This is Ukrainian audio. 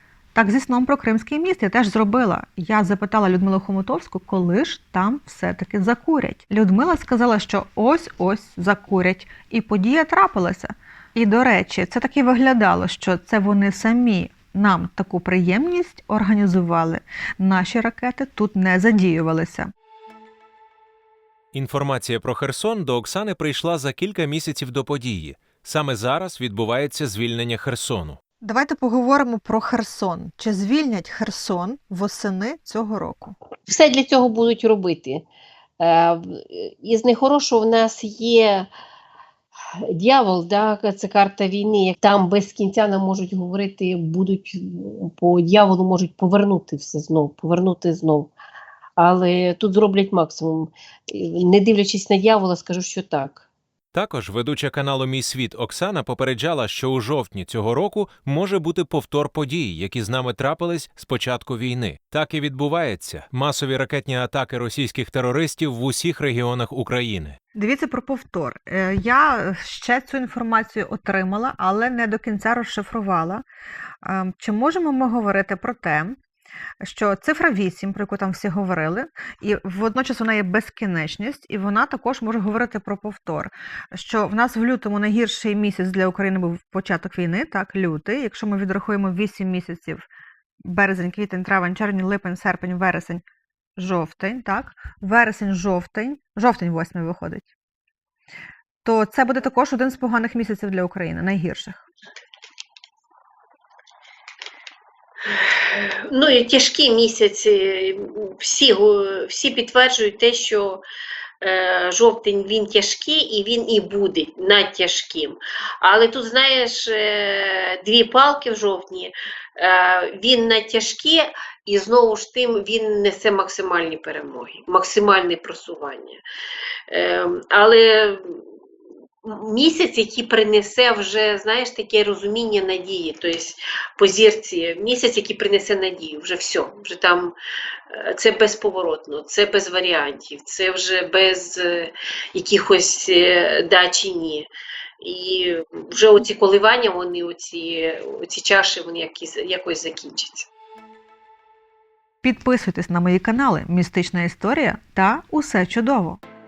Так, зі сном про Кримський міст я теж зробила. Я запитала Людмилу Хомутовську, коли ж там все-таки закурять. Людмила сказала, що ось-ось закурять, і подія трапилася. І до речі, це так і виглядало, що це вони самі нам таку приємність організували. Наші ракети тут не задіювалися. Інформація про Херсон до Оксани прийшла за кілька місяців до події. Саме зараз відбувається звільнення Херсону. Давайте поговоримо про Херсон. Чи звільнять Херсон восени цього року? все для цього будуть робити. Е, Із нехорошого в нас є дьявол, да, це карта війни. Там без кінця нам можуть говорити, будуть по дьяволу можуть повернути все знов, повернути знов. Але тут зроблять максимум. Не дивлячись на дьявола, скажу, що так. Також ведуча каналу Мій світ Оксана попереджала, що у жовтні цього року може бути повтор подій, які з нами трапились з початку війни. Так і відбувається масові ракетні атаки російських терористів в усіх регіонах України. Дивіться про повтор. Е, Я ще цю інформацію отримала, але не до кінця розшифрувала. Ем, Чи можемо ми говорити про те, що цифра 8, про яку там всі говорили, і водночас вона є безкінечність, і вона також може говорити про повтор. Що в нас в лютому найгірший місяць для України був початок війни, так, лютий. Якщо ми відрахуємо 8 місяців березень, квітень, травень, червень, липень, серпень, вересень, жовтень, так, вересень, жовтень, жовтень восьмий виходить. То це буде також один з поганих місяців для України, найгірших. Ну і тяжкі місяці. Всі, всі підтверджують те, що е, жовтень він тяжкий і він і буде надтяжким. Але тут, знаєш, е, дві палки в жовтні, е, він надтяжкий, і знову ж тим він несе максимальні перемоги, максимальне просування. Е, але місяць, який принесе вже, знаєш, таке розуміння надії, тобто по зірці, місяць, який принесе надію, вже все, вже там е, це безповоротно, це без варіантів, це вже без е, якихось е, да чи ні. І вже оці коливання, вони, оці, оці чаші, вони якісь, якось закінчаться. Підписуйтесь на мої канали Містична історія та Усе чудово.